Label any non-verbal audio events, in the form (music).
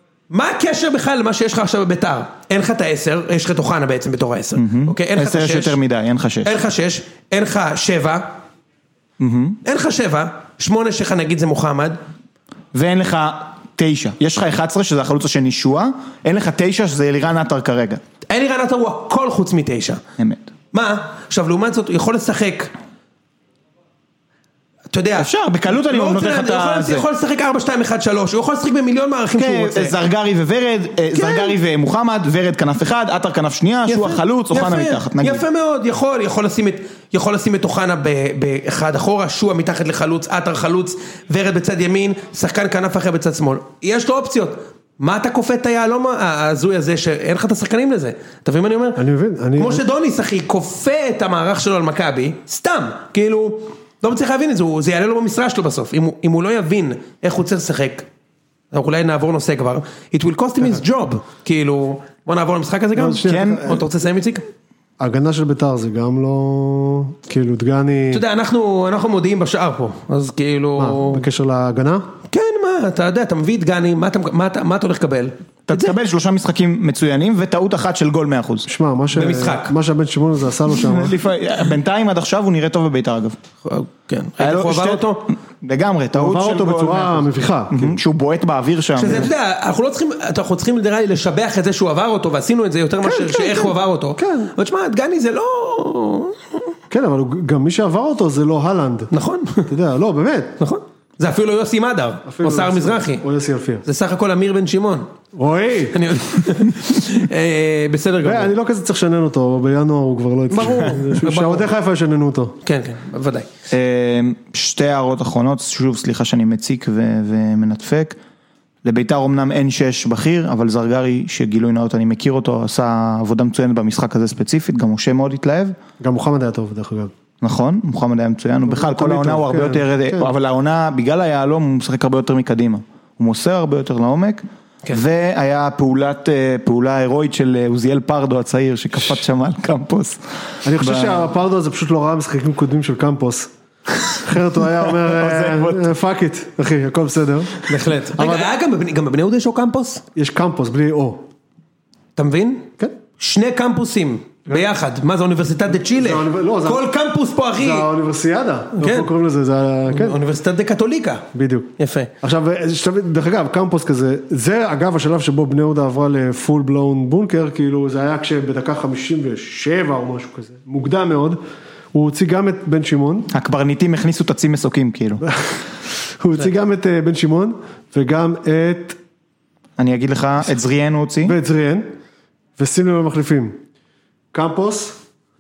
מה הקשר בכלל למה שיש לך עכשיו בביתר? אין לך את העשר, יש לך את אוחנה בעצם בתור העשר, אוקיי? אין לך את עשר יש השש, יותר מדי, אין לך שש. אין לך שש, אין לך שבע, אין לך שבע, שמונה שלך נגיד זה מוחמד, ואין לך תשע. יש לך 11 שזה החלוץ השני שועה, אין לך תשע שזה אלירן עטר כרגע. אין לי רן עטר הוא הכל חוץ מתשע. אמת. מה? עכשיו לעומת זאת הוא יכול לשחק. אתה יודע, אפשר, בקלות אני לא נותן רוצה לך את לה- יכול- הזה. יכול לשחק 4, 2, 1, 3, הוא יכול לשחק במיליון מערכים שהוא כן, רוצה. כן. זרגרי וורד, אה, זרגרי ומוחמד, ורד כנף אחד, עטר כנף שנייה, יפה. שועה חלוץ, אוחנה יפה, מתחת, נגיד. יפה מאוד, יכול, יכול לשים את, יכול לשים את אוחנה ב- באחד אחורה, שועה מתחת לחלוץ, עטר חלוץ, ורד בצד ימין, שחקן כנף אחר בצד שמאל. יש לו אופציות. מה אתה כופה את היהלום ה- ההזוי הזה שאין לך את השחקנים לזה? אתה מבין מה אני אומר? אני מבין, אני- כמו שדוניס אחי כופה את המערך שלו על מכבי, סתם, כאילו, לא מצליח להבין את זה, הוא- זה יעלה לו במשרה שלו בסוף, אם הוא- אם הוא לא יבין איך הוא צריך לשחק. אנחנו אולי נעבור נושא כבר, it will cost him his job, כאילו, בוא נעבור למשחק הזה גם, לא, שנייה, כן. או, אתה רוצה לסיים איציק? ההגנה של ביתר זה גם לא... כאילו, דגני... אתה יודע, אנחנו אנחנו מודיעים בשער פה, אז מה, כאילו, בקשר להגנה? כן מה, אתה יודע, אתה מביא את גני, מה אתה- מה אתה מה אתה הולך לקבל? אתה תקבל שלושה משחקים מצוינים וטעות אחת של גול 100%. אה. שמע, מה ש... במשחק. מה שהבן שמעון הזה עשה לו (laughs) שם, לפע- בינתיים עד עכשיו הוא נראה טוב בביתר אגב. כן, היה איך לו הוא עבר שתי- אותו? לגמרי, הוא טעות עבר של אותו גול בצורה 100%. מביכה. מהמם, כאילו, שהוא בועט באוויר שם. שזה, אתה יודע, אנחנו לא צריכים, אנחנו צריכים נראה לי לשבח את זה שהוא עבר אותו, ועשינו את זה יותר מאשר כן, שאיך כן. הוא עבר אותו. כן. אבל תשמע, דגני זה לא... כן, אבל הוא- גם מי שעבר אותו זה לא הלנד. נכון, (laughs) אתה יודע, לא, באמת. נכון. זה אפילו לא יוסי מדר, או שר מזרחי. או יוסי אלפיה. זה סך הכל אמיר בן שמעון. רועי! אני (laughs) יודע. אה, בסדר גמור. אני לא כזה צריך לשנן אותו, בינואר הוא כבר לא (laughs) אצלי. ברור. ברור. שעודי חיפה ישננו אותו. כן, כן, בוודאי. אה, שתי הערות אחרונות, שוב סליחה שאני מציק ו- ומנדפק. לביתר אמנם אין שש בכיר, אבל זרגרי, שגילוי נאות אני מכיר אותו, עשה עבודה מצוינת במשחק הזה ספציפית, גם משה מאוד התלהב, גם מוחמד היה טוב, דרך אגב. נכון, מוחמד היה מצוין, הוא בכלל כל תמיד העונה טוב, הוא הרבה כן, יותר, כן. אבל העונה, בגלל היהלום הוא משחק הרבה יותר מקדימה, הוא מוסר הרבה יותר לעומק, כן. והיה פעולת, אה, פעולה הירואית של אה, עוזיאל פרדו הצעיר שקפץ שם על קמפוס. אני חושב ב- שהפרדו הזה פשוט לא ראה משחקים קודמים של קמפוס. אחרת (laughs) הוא היה עוזב אומר, אה, אותו. פאק איט, אחי, הכל בסדר. בהחלט. רגע, היה גם בבני- גם בבני יהודה יש אוקמפוס? יש קמפוס בלי או. אתה מבין? כן. שני קמפוסים ביחד, מה זה אוניברסיטת דה צ'ילה? זה האוניב- לא, זה- כל קמפוס פה אה. אחי, זה האוניברסיאדה, כן. איך קוראים לזה, זה ה... כן, אוניברסיטת דה קתוליקה. בדיוק. יפה. עכשיו, אה, שתבין, דרך אגב, קמפוס כזה, זה אגב השלב שבו בני יהודה עברה לפול בלון בונקר, כאילו זה היה כשבדקה 57 או משהו כזה, מוקדם מאוד, הוא הוציא גם את בן שמעון, הקברניטים הכניסו את הצי מסוקים כאילו. הוא כן. הוציא גם את אה, בן שמעון וגם את, אני אגיד לך, את זריאן הוא הוציא, ואת זריאן, ושים לב למחליפים, קמפוס,